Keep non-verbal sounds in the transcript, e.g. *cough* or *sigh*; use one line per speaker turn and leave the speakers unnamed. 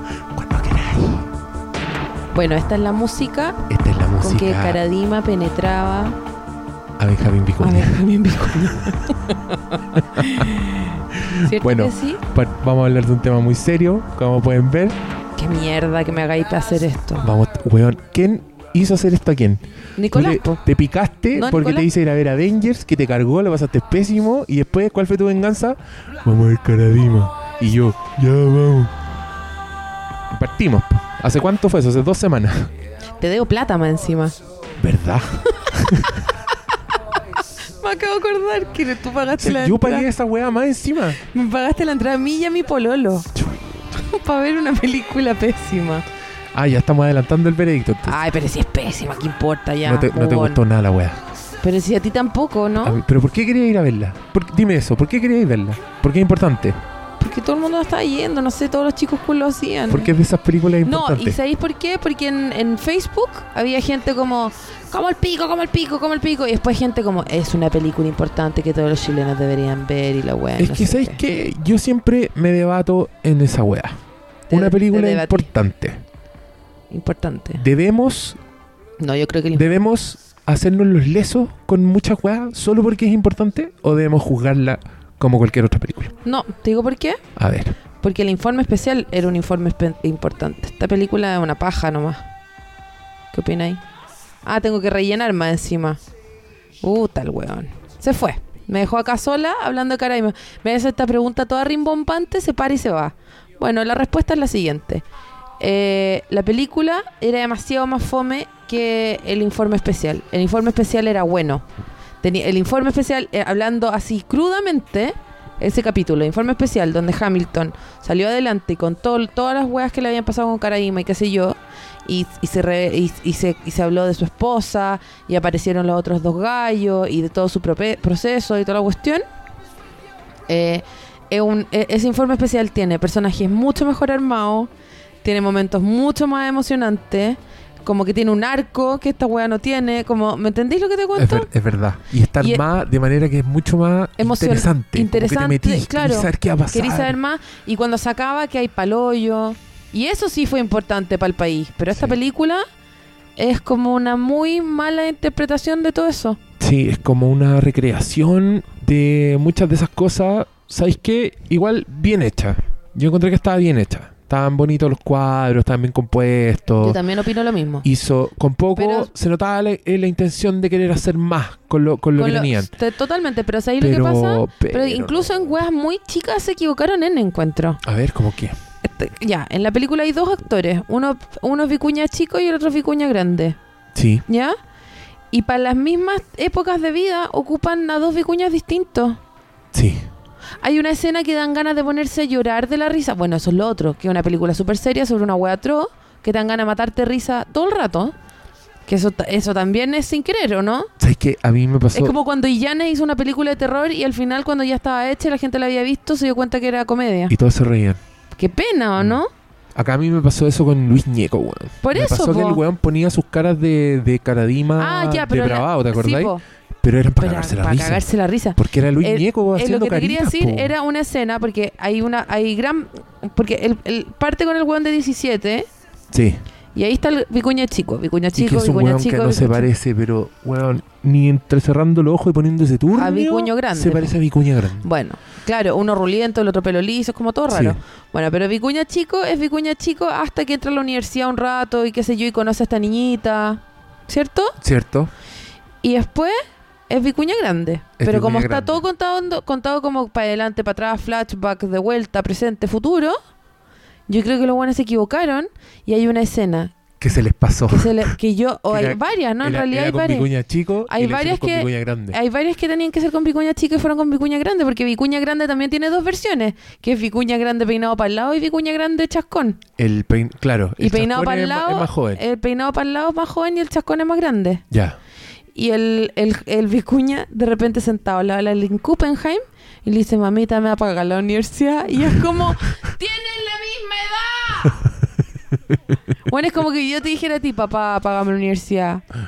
Bueno, esta es la música
Esta es la
con que
música
Caradima penetraba
a Benjamín
a
Vicuña.
Benjamín Vicuña. *laughs* ¿Cierto
Bueno.
que sí?
Pa- Vamos a hablar de un tema muy serio, como pueden ver.
Qué mierda que me hagáis hacer esto.
Vamos, weón, ¿quién hizo hacer esto a quién? Tú
Nicolás,
le-
po.
te picaste
No,
porque
Nicolás.
te hice ir a ver Avengers, que te cargó, lo pasaste pésimo. Y después, ¿cuál fue tu venganza? Vamos a ver Caradima. Y yo, ya vamos. Partimos. po. ¿Hace cuánto fue eso? Hace dos semanas.
te debo plata más encima.
¿Verdad?
Me acabo de acordar que tú pagaste
Sí,
la
yo
entrada.
pagué esa weá más encima.
Me pagaste la entrada a mí y a mi pololo. *laughs* Para ver una película pésima.
Ah, ya estamos adelantando el veredicto. entonces.
Ay, pero si es pésima, ¿qué importa Ah, ya?
no, te, no te
weón?
gustó nada la weá.
Pero si a ti tampoco,
A
¿no?
mí- Pero ¿por qué quería ir a verla? Por- dime eso, ¿por qué quería ir a verla? Porque es importante.
Porque todo el mundo lo estaba yendo, no sé, todos los chicos cool lo hacían.
Porque es de esas películas
No, ¿y
importantes.
sabéis por qué? Porque en, en Facebook había gente como, como el pico, como el pico, como el pico. Y después gente como, es una película importante que todos los chilenos deberían ver y la weá.
es que, ¿sabes qué? Yo siempre me debato en esa weá. Una película importante.
importante.
Debemos,
No, yo creo que el
debemos hacernos los lesos con muchas weas solo porque es importante o debemos juzgarla como cualquier otra película.
No, te digo por qué.
A ver,
Porque el informe especial era un informe espe- importante. Esta película es una paja nomás. ¿Qué opináis? Ah, tengo que rellenar más encima. Uh, tal weón. Se fue. Me dejó acá sola hablando cara y me, me hace esta pregunta toda rimbombante, se para y se va. Bueno, la respuesta es la siguiente. Eh, la película era demasiado más fome que el informe especial. El informe especial era bueno. Tenía, el informe especial, eh, hablando así crudamente, ese capítulo, el informe especial, donde Hamilton salió adelante con todo, todas las weas que le habían pasado con Karaima y qué sé yo, y, y se re- y, y se, y se habló de su esposa, y aparecieron los otros dos gallos, y de todo su prope- proceso y toda la cuestión. Eh, es un- e- ese informe especial tiene personajes mucho mejor armados, tiene momentos mucho más emocionantes, como que tiene un arco que esta wea no tiene, como, ¿me entendéis lo que te
es,
cuento?
ver- es verdad. Y está
Y- e
armada de manera que es mucho más
Emocion-
interesante. como que
interesante,
te metís,
claro.
querís saber qué va a pasar.
Quería saber más. Y cuando se acaba, que hay palollo. Y eso sí fue importante para el país. Pero esta
Sí.
película es como una muy mala interpretación de todo eso.
Sí, es como una recreación de muchas de esas cosas. ¿Sabéis qué? Igual bien hecha. Yo encontré que estaba bien hecha. Estaban bonitos los cuadros, estaban bien compuestos.
Yo también opino lo mismo.
Hizo, con poco
Pero-
se notaba la, eh, la intención de querer hacer más con lo, con lo
Con
que
lo-
tenían.
te- totalmente, pero ¿sabéis
Pero,
lo que pasa? Pero,
pero-
incluso en weas muy chicas se equivocaron en encuentro.
A ver, ¿cómo qué?
Este, ya, en la película hay dos actores. Uno, uno es Vicuña chico y el otro es Vicuña grande.
Sí,
¿Ya? Y para las mismas épocas de vida ocupan a dos Vicuñas distintos.
sí.
Hay una escena que dan ganas de ponerse a llorar de la risa. Bueno, eso es lo otro, que es una película súper seria sobre una wea atroz que te dan ganas de matarte risa todo el rato. Que eso, ta- eso también es sin querer, ¿o no?
¿Sabéis qué? A mí me pasó.
es como cuando Illanes hizo una película de terror y al final, cuando ya estaba hecha y la gente la había visto, se dio cuenta que era comedia.
Y todos se reían.
Qué pena, ¿o
Mm.
no?
Acá a mí me pasó eso con Luis Ñeco, weón.
Por
me
eso,
pasó que
po.
el weón ponía sus caras de, de caradima,
Ah, ya,
de
pero. la-
bravado, ¿te
sí,
acordáis?
po,
pero eran para
pero
cagarse la
para
risa.
cagarse la risa.
Porque era Luis
Eh,
Ñeco
Eh,
haciendo
lo que te quería
caritas,
decir
po.
era una escena porque hay una hay gran porque el, el- parte con el weón de 17
Sí.
Y ahí está el Vicuña Chico, Vicuña
Y que
Chico,
es un
Vicuña
weón que
Chico.
no se
Vicuña-
parece, pero, weón, ni entre cerrando los ojos y poniéndose turno.
A Vicuño Grande,
Se
po.
parece a Vicuña Grande.
Bueno, claro, uno ruliento, el otro pelo liso, es como todo
Sí.
raro. Bueno, pero Vicuña Chico es Vicuña Chico hasta que entra a la universidad un rato y qué sé yo, y conoce a esta niñita, ¿cierto?
¿Cierto?
Y después es Vicuña Grande. pero
Vicuña
como está
Grande.
todo contado, contado como para adelante, para atrás, flashback, de vuelta, presente, futuro, yo creo que los buenos se equivocaron y hay una escena
Que se les pasó.
que, se le- que yo, o
*laughs* Era-
hay varias, ¿no? en
Era-
realidad
era
hay
con
varias.
Vicuña Chico
Hay
y le
varias
hicieron con
que-
Vicuña Grande.
Hay varias que tenían que ser con Vicuña Chica y fueron con Vicuña Grande, porque Vicuña Grande también tiene dos versiones, que es Vicuña Grande peinado para el lado y Vicuña Grande chascón.
El pein... Claro.
Y
el
peinado
chascón
para
es
el
ma-
lado, Eh,
Es más joven.
el peinado para el lado es más joven y el chascón es más grande.
Ya.
Y el, el, el Vicuña de repente sentado al lado de la Lynn Kuppenheim y le dice, mamita, me va a pagar la universidad. Y es
*laughs*
como, ¡tienen la misma edad! bueno, es como que yo te dijera a ti, papá, págame la universidad.